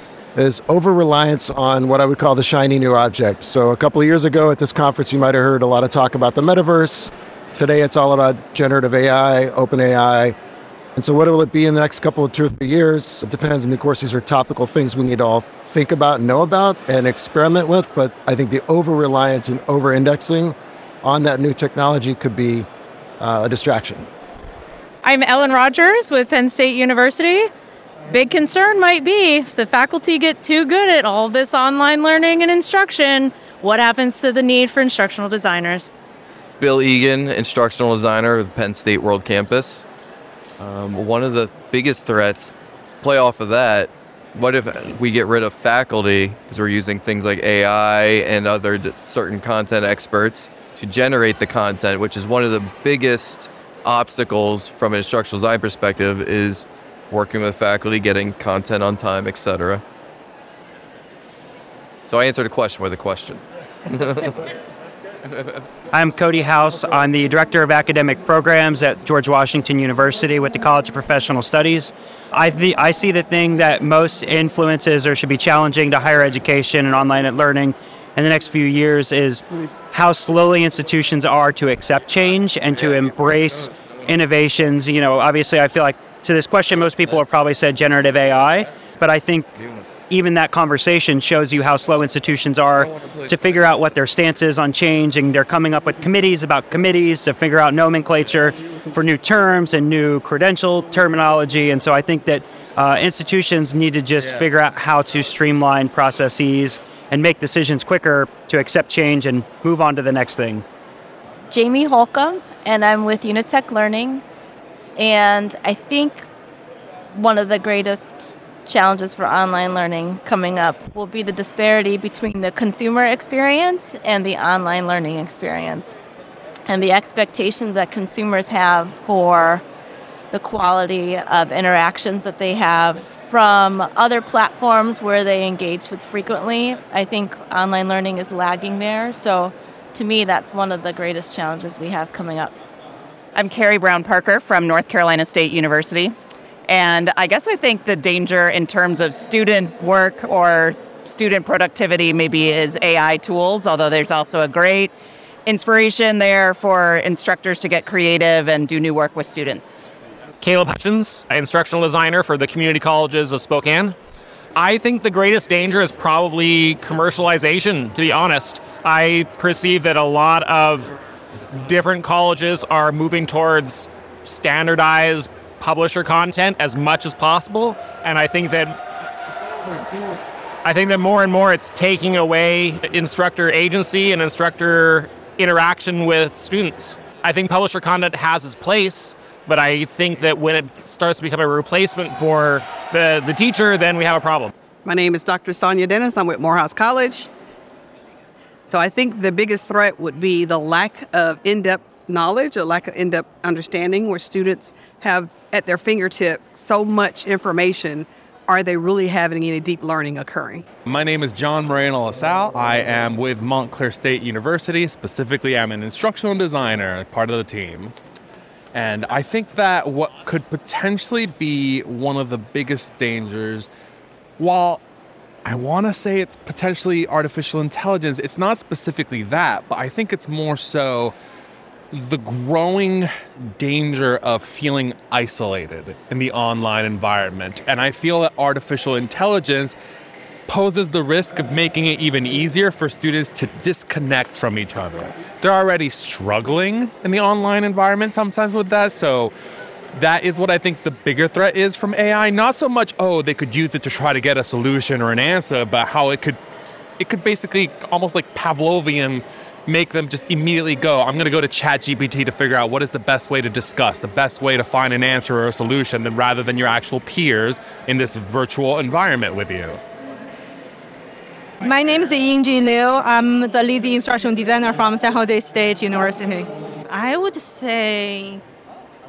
is over reliance on what I would call the shiny new object. So, a couple of years ago at this conference, you might have heard a lot of talk about the metaverse. Today, it's all about generative AI, open AI. And so, what will it be in the next couple of two or three years? It depends. And of course, these are topical things we need to all think about, know about, and experiment with. But I think the over reliance and over indexing on that new technology could be uh, a distraction. I'm Ellen Rogers with Penn State University. Big concern might be if the faculty get too good at all this online learning and instruction, what happens to the need for instructional designers? Bill Egan, instructional designer of the Penn State World Campus. Um, one of the biggest threats, play off of that, what if we get rid of faculty because we're using things like AI and other d- certain content experts to generate the content, which is one of the biggest obstacles from an instructional design perspective is working with faculty, getting content on time, etc. So I answered a question with a question. I'm Cody House. I'm the Director of Academic Programs at George Washington University with the College of Professional Studies. I, th- I see the thing that most influences or should be challenging to higher education and online learning in the next few years is how slowly institutions are to accept change and to embrace innovations. You know, obviously, I feel like to this question, most people have probably said generative AI, but I think even that conversation shows you how slow institutions are to figure out what their stance is on change, and they're coming up with committees about committees to figure out nomenclature for new terms and new credential terminology. And so I think that uh, institutions need to just figure out how to streamline processes and make decisions quicker to accept change and move on to the next thing. Jamie Holcomb, and I'm with Unitek Learning. And I think one of the greatest challenges for online learning coming up will be the disparity between the consumer experience and the online learning experience and the expectations that consumers have for the quality of interactions that they have from other platforms where they engage with frequently. I think online learning is lagging there. So to me, that's one of the greatest challenges we have coming up. I'm Carrie Brown Parker from North Carolina State University. And I guess I think the danger in terms of student work or student productivity maybe is AI tools, although there's also a great inspiration there for instructors to get creative and do new work with students. Caleb Hutchins, instructional designer for the community colleges of Spokane. I think the greatest danger is probably commercialization, to be honest. I perceive that a lot of different colleges are moving towards standardized publisher content as much as possible. And I think that I think that more and more it's taking away instructor agency and instructor interaction with students. I think publisher content has its place, but I think that when it starts to become a replacement for the, the teacher, then we have a problem. My name is Dr. Sonia Dennis. I'm with Morehouse College. So I think the biggest threat would be the lack of in depth knowledge, a lack of in depth understanding, where students have at their fingertip so much information are they really having any deep learning occurring? My name is John Moreno LaSalle. I am with Montclair State University. Specifically, I'm an instructional designer, part of the team. And I think that what could potentially be one of the biggest dangers, while I want to say it's potentially artificial intelligence, it's not specifically that, but I think it's more so the growing danger of feeling isolated in the online environment. And I feel that artificial intelligence poses the risk of making it even easier for students to disconnect from each other. They're already struggling in the online environment sometimes with that. So that is what I think the bigger threat is from AI. Not so much, oh, they could use it to try to get a solution or an answer, but how it could it could basically almost like Pavlovian make them just immediately go, I'm going to go to ChatGPT to figure out what is the best way to discuss, the best way to find an answer or a solution, than rather than your actual peers in this virtual environment with you. My name is Yingjin Liu. I'm the lead instructional designer from San Jose State University. I would say